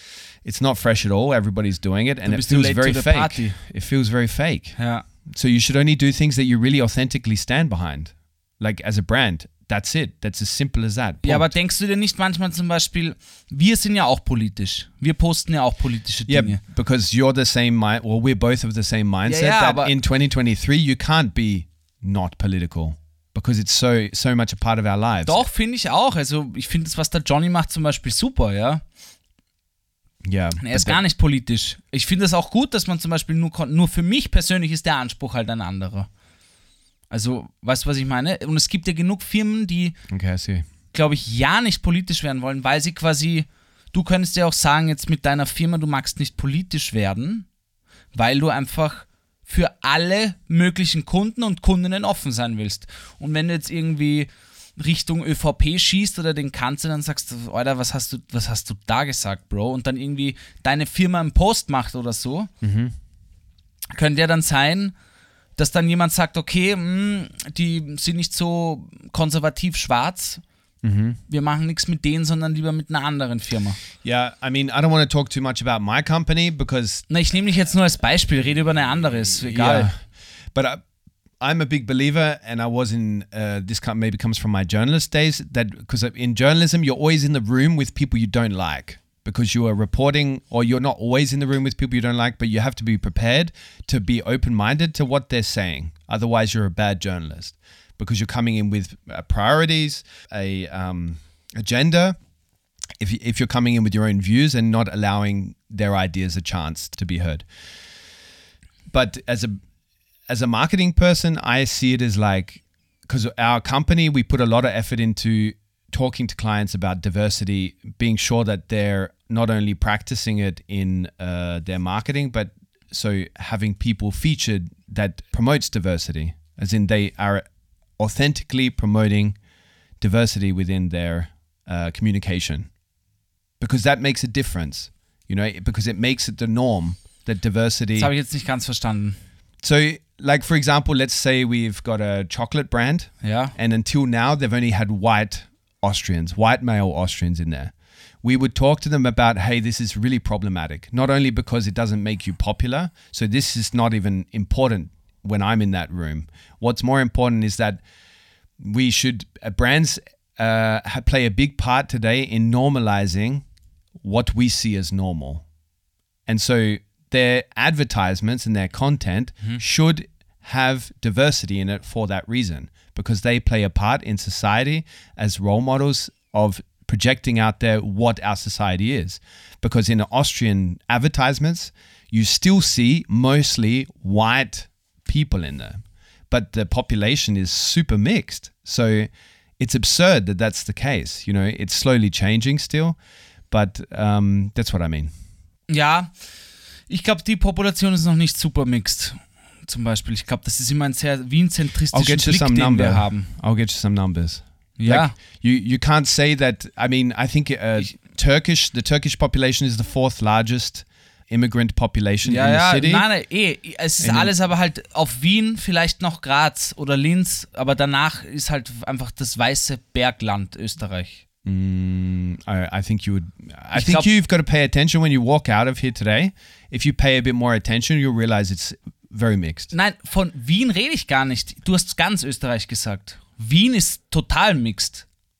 it's not fresh at all. Everybody's doing it, and it feels very fake. party. It feels very fake. Ja. So you should only do things that you really authentically stand behind, like as a brand. That's it. That's as simple as that. Ja, aber Punkt. denkst du dir nicht manchmal zum Beispiel, wir sind ja auch politisch. Wir posten ja auch politische yeah, Dinge. because you're the same mind. Well, we're both of the same mindset. yeah, that but- in 2023 you can't be not political because it's so so much a part of our lives. Doch, finde ich auch. Also ich finde das, was der Johnny macht, zum Beispiel super, ja. Yeah, Er ist gar nicht politisch. Ich finde es auch gut, dass man zum Beispiel nur, nur für mich persönlich ist der Anspruch halt ein anderer. Also, weißt du, was ich meine? Und es gibt ja genug Firmen, die, okay, glaube ich, ja nicht politisch werden wollen, weil sie quasi, du könntest ja auch sagen, jetzt mit deiner Firma, du magst nicht politisch werden, weil du einfach für alle möglichen Kunden und Kundinnen offen sein willst. Und wenn du jetzt irgendwie Richtung ÖVP schießt oder den Kanzler, dann sagst du, Alter, was hast du, was hast du da gesagt, Bro? Und dann irgendwie deine Firma einen Post macht oder so, könnte ja dann sein, dass dann jemand sagt, okay, mh, die sind nicht so konservativ schwarz, wir machen nichts mit denen, sondern lieber mit einer anderen Firma. Yeah, I mean, I don't want to talk too much about my company because Na, ich nehme dich jetzt nur als Beispiel, rede über eine andere, ist egal. Yeah. But I, I'm a big believer, and I was in uh, this com- maybe comes from my journalist days that because in journalism you're always in the room with people you don't like because you are reporting, or you're not always in the room with people you don't like, but you have to be prepared to be open-minded to what they're saying. Otherwise, you're a bad journalist because you're coming in with uh, priorities, a um, agenda. If, if you're coming in with your own views and not allowing their ideas a chance to be heard but as a as a marketing person, I see it as like because our company we put a lot of effort into talking to clients about diversity, being sure that they're not only practicing it in uh, their marketing, but so having people featured that promotes diversity, as in they are authentically promoting diversity within their uh, communication, because that makes a difference, you know, because it makes it the norm that diversity. Das habe ich jetzt nicht ganz verstanden. So, like for example, let's say we've got a chocolate brand, Ja. and until now they've only had white Austrians, white male Austrians in there. We would talk to them about, hey, this is really problematic. Not only because it doesn't make you popular, so this is not even important when I'm in that room. What's more important is that we should uh, brands uh, play a big part today in normalizing what we see as normal. And so their advertisements and their content should have diversity in it for that reason because they play a part in society as role models of projecting out there what our society is. Because in Austrian advertisements, you still see mostly white people in there, but the population is super mixed. So it's absurd that that's the case. You know, it's slowly changing still, but um, that's what I mean. Ja, ich glaube, die Population ist noch nicht super mixed. Zum Beispiel. Ich glaube, das ist immer ein sehr Wien-zentristischen Blick, den number. wir haben. I'll get you some numbers. Ja. Like, you you can't say that. I mean, I think uh, Turkish the Turkish population is the fourth largest immigrant population Ja, in ja, the city. nein, nein, eh, es ist In- alles aber halt auf Wien, vielleicht noch Graz oder Linz, aber danach ist halt einfach das weiße Bergland Österreich. Mm, I, I think you would. I Ich think glaub- you've got to pay attention when you walk out of here today. If you pay a bit more attention, you'll realize it's very mixed. Nein, von Wien rede ich gar nicht. Du hast ganz Österreich gesagt. Wien ist total mixed.